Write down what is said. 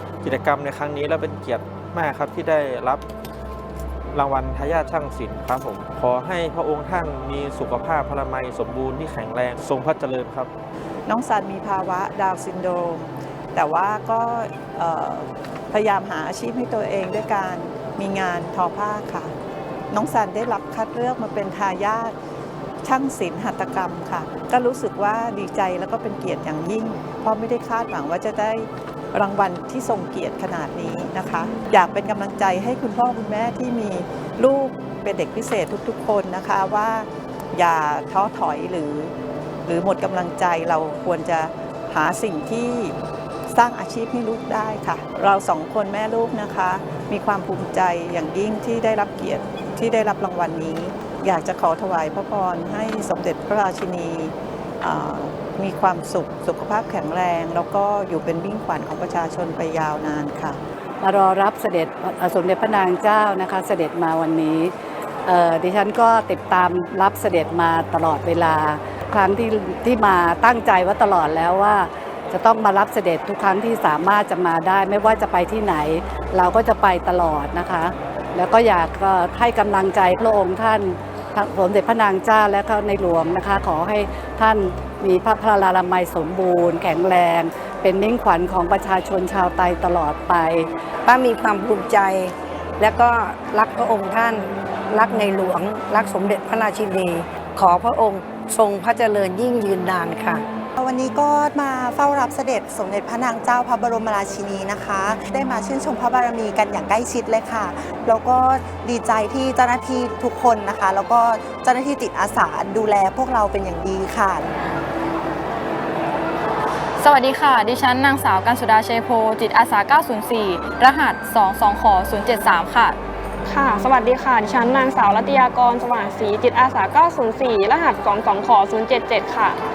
กิจกรรมในครั้งนี้ และเป็นเกียรติมากครับที่ได้รับรางวัลทายาทช่างศิลป์ครับผมขอให้พระองค์ท่านมีสุขภาพพลามัยสมบูรณ์ที่แข็งแรงทรงพระเจริญครับ น้องซันมีภาวะดาวน์ซินโดรมแต่ว่าก็เอ่อพยายามหาอาชีพให้ตัวเองด้วยการมีงานทอผ้าค่ะ น้องซันได้รับคัดเลือกมาเป็นทายาท ช่างศิลป์หัตถกรรมค่ะ ก็รู้สึกว่าดีใจแล้วก็เป็นเกียรติอย่างยิ่ง เพราะไม่ได้คาดหวังว่าจะได้รางวัลที่ทรงเกียรติขนาดนี้นะคะ อยากเป็นกำลังใจให้คุณพ่อคุณแม่ที่มีลูกเป็นเด็กพิเศษทุกๆ คนนะคะว่าอย่าท้อถอยหรือ หรือหมดกำลังใจเราควรจะหาสิ่งที่สร้างอาชีพให้ลูกได้ค่ะ เราสองคนแม่ลูกนะคะ มีความภูมิใจอย่างยิ่งที่ได้รับเกียรติที่ได้รับรางวัลนี้ อยากจะขอถวายพระพรให้สมเด็จพระราชินีมีความสุขสุขภาพแข็งแรง แล้วก็อยู่เป็นมิ่งขวัญของประชาชนไปยาวนานค่ะ มารอรับเสด็จสมเด็จพระนางเจ้านะคะ เสด็จมาวันนี้ดิฉันก็ติดตามรับเสด็จมาตลอดเวลา ครั้งที่ที่มาตั้งใจว่าตลอดแล้วว่า จะต้องมารับเสด็จทุกครั้งที่สามารถจะมาได้ ไม่ว่าจะไปที่ไหน เราก็จะไปตลอดนะคะ แล้วก็อยากให้กำลังใจพระองค์ท่าน สมเด็จพระนางเจ้าและก็ในหลวงนะคะ ขอให้ท่านมีพระพลารามัยสมบูรณ์ แข็งแรง เป็นนิ่งขวัญของประชาชนชาวไทยตลอดไปป้ามีความภูมิใจ และก็รักพระองค์ท่าน รักในหลวง รักสมเด็จพระราชินี ขอพระองค์ทรงพระเจริญยิ่งยืนนานค่ะ วันนี้ก็มาเฝ้ารับเสด็จสมเด็จพระนางเจ้าพระบรมราชินีนะคะ ได้มาชื่นชมพระบารมีกันอย่างใกล้ชิดเลยค่ะ แล้วก็ดีใจที่เจ้าหน้าที่ทุกคนนะคะ แล้วก็เจ้าหน้าที่จิตอาสาดูแลพวกเราเป็นอย่างดีค่ะ สวัสดีค่ะ ดิฉันนางสาวกันสุดาเชโพจิตอาสา 904 รหัส 22ข073 ค่ะ ค่ะ สวัสดีค่ะดิฉันนางสาวรัตยากรสว่างศรีจิตอาสา 904 รหัส 22ขอ077 ค่ะ